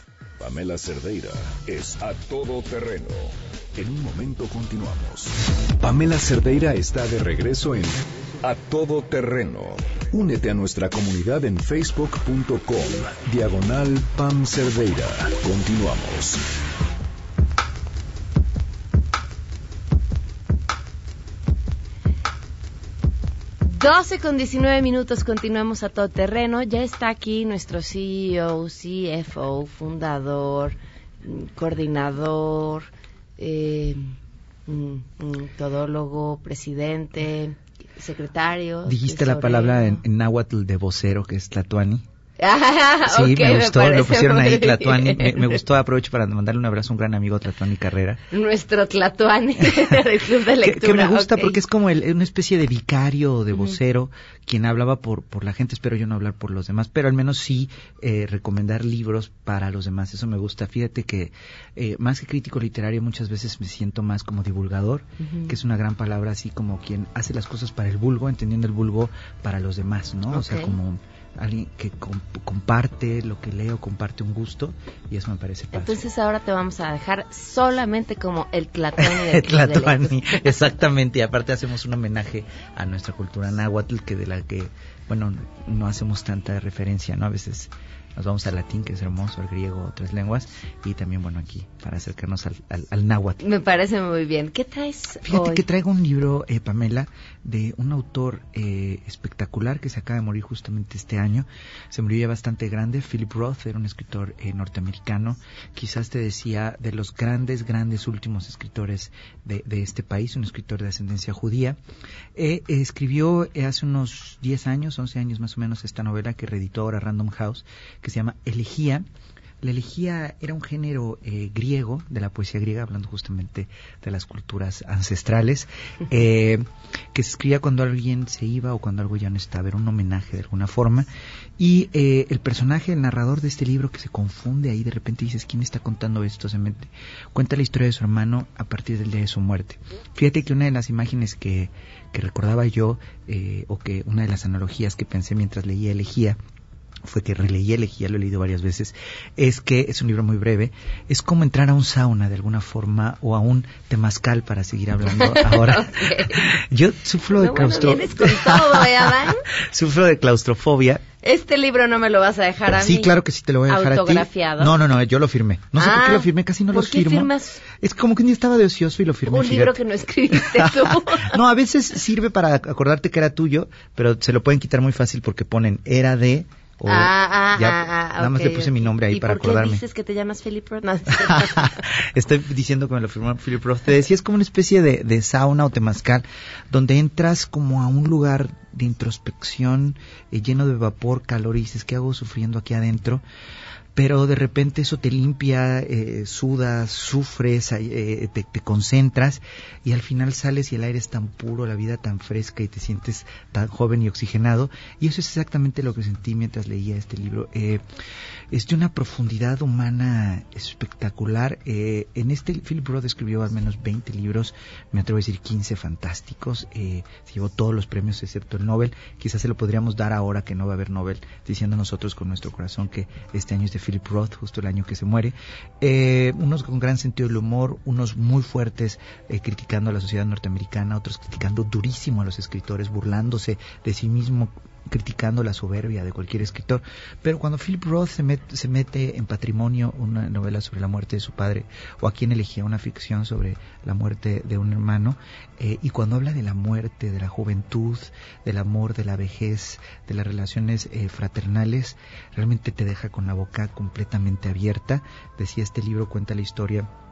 Pamela Cerdeira es a todo terreno. En un momento continuamos. Pamela Cerdeira está de regreso en A Todo Terreno. Únete a nuestra comunidad en facebook.com. Diagonal Pam Cerdeira. Continuamos. 12 con 19 minutos, continuamos a todo terreno. Ya está aquí nuestro CEO, CFO, fundador, coordinador, eh, todólogo, presidente, secretario. Dijiste la palabra en, en náhuatl de vocero, que es Tlatuani. Ah, sí, ok, me gustó, lo pusieron ahí Tlatuani. Me, me gustó, aprovecho para mandarle un abrazo a un gran amigo Tlatuani Carrera. Nuestro Tlatuani del Club de Que, Lectura. que me gusta porque es como el- una especie de vicario o de vocero quien hablaba por, por la gente, espero yo no hablar por los demás, pero al menos sí eh, recomendar libros para los demás, eso me gusta. Fíjate que eh, más que crítico literario muchas veces me siento más como divulgador, que es una gran palabra así como quien hace las cosas para el vulgo, entendiendo el vulgo para los demás, ¿no? O sea, como alguien que com- comparte lo que leo, comparte un gusto y eso me parece padre. Entonces ahora te vamos a dejar solamente como el Tlatuani del Tlatoani, Lectura. exactamente, y aparte hacemos un homenaje a nuestra cultura náhuatl, que de la que, bueno, no hacemos tanta referencia, ¿no? A veces nos vamos al latín, que es hermoso, al griego, otras lenguas, y también, bueno, aquí, para acercarnos al, al, al náhuatl. Me parece muy bien. ¿Qué traes Fíjate hoy? que traigo un libro, eh, Pamela, de un autor eh, espectacular que se acaba de morir justamente este año. Se murió ya bastante grande. Philip Roth era un escritor eh, norteamericano. Quizás te decía de los grandes, grandes últimos escritores de, de este país, un escritor de ascendencia judía. Eh, eh, escribió eh, hace unos 10 años, 11 años más o menos, esta novela que reeditó ahora Random House, que se llama Elegía. La elegía era un género eh, griego, de la poesía griega, hablando justamente de las culturas ancestrales, eh, que se escribía cuando alguien se iba o cuando algo ya no estaba, era un homenaje de alguna forma. Y eh, el personaje, el narrador de este libro, que se confunde ahí, de repente dices, ¿quién está contando esto? Se mete- cuenta la historia de su hermano a partir del día de su muerte. Fíjate que una de las imágenes que, que recordaba yo, o que una de las analogías que pensé mientras leía Elegía, fue que releí Elegía, lo he leído varias veces, es que es un libro muy breve, es como entrar a un sauna de alguna forma o a un temazcal para seguir hablando ahora. Yo sufro de No, bueno, ¿eh, Adán? sufro de claustrofobia. Este libro no me lo vas a dejar a mí. Sí, claro que sí te lo voy a dejar a ti. Autografiado. No, no, no, yo lo firmé. No sé por Ah, qué lo firmé, casi no ¿por los qué firmo. firmas Es como que un día estaba de ocioso y lo firmé. un fíjate. libro que no escribiste tú? No, a veces sirve para acordarte que era tuyo, pero se lo pueden quitar muy fácil porque ponen era de o ah, ah, ya, ah, ah, nada más le puse mi nombre ahí ¿Y para por qué acordarme. dices que te llamas Philip Roth? No, Estoy diciendo que me lo firmó Philip Roth. Te decía, es como una especie de, de sauna o temazcal, donde entras como a un lugar de introspección eh, lleno de vapor, calor, y dices, ¿qué hago sufriendo aquí adentro? Pero de repente eso te limpia, eh, sudas, sufres, eh, te, concentras y al final sales y el aire es tan puro, la vida tan fresca y te sientes tan joven y oxigenado. Y eso es exactamente lo que sentí mientras leía este libro. Eh, es de una profundidad humana espectacular. En este, Philip Roth escribió al menos 20 libros, me atrevo a decir 15 fantásticos. Se llevó todos los premios excepto el Nobel. Quizás se lo podríamos dar ahora que no va a haber Nobel, diciendo nosotros con nuestro corazón que este año es de Philip Roth, justo el año que se muere. Eh, unos con gran sentido del humor, unos muy fuertes eh, criticando a la sociedad norteamericana, otros criticando durísimo a los escritores, burlándose de sí mismo criticando la soberbia de cualquier escritor. Pero cuando Philip Roth se, met- se mete en Patrimonio, una novela sobre la muerte de su padre, o a quien elegía una ficción sobre la muerte de un hermano, eh, y cuando habla de la muerte, de la juventud, del amor, de la vejez, de las relaciones eh, fraternales, realmente te deja con la boca completamente abierta. Decía, este libro cuenta la historia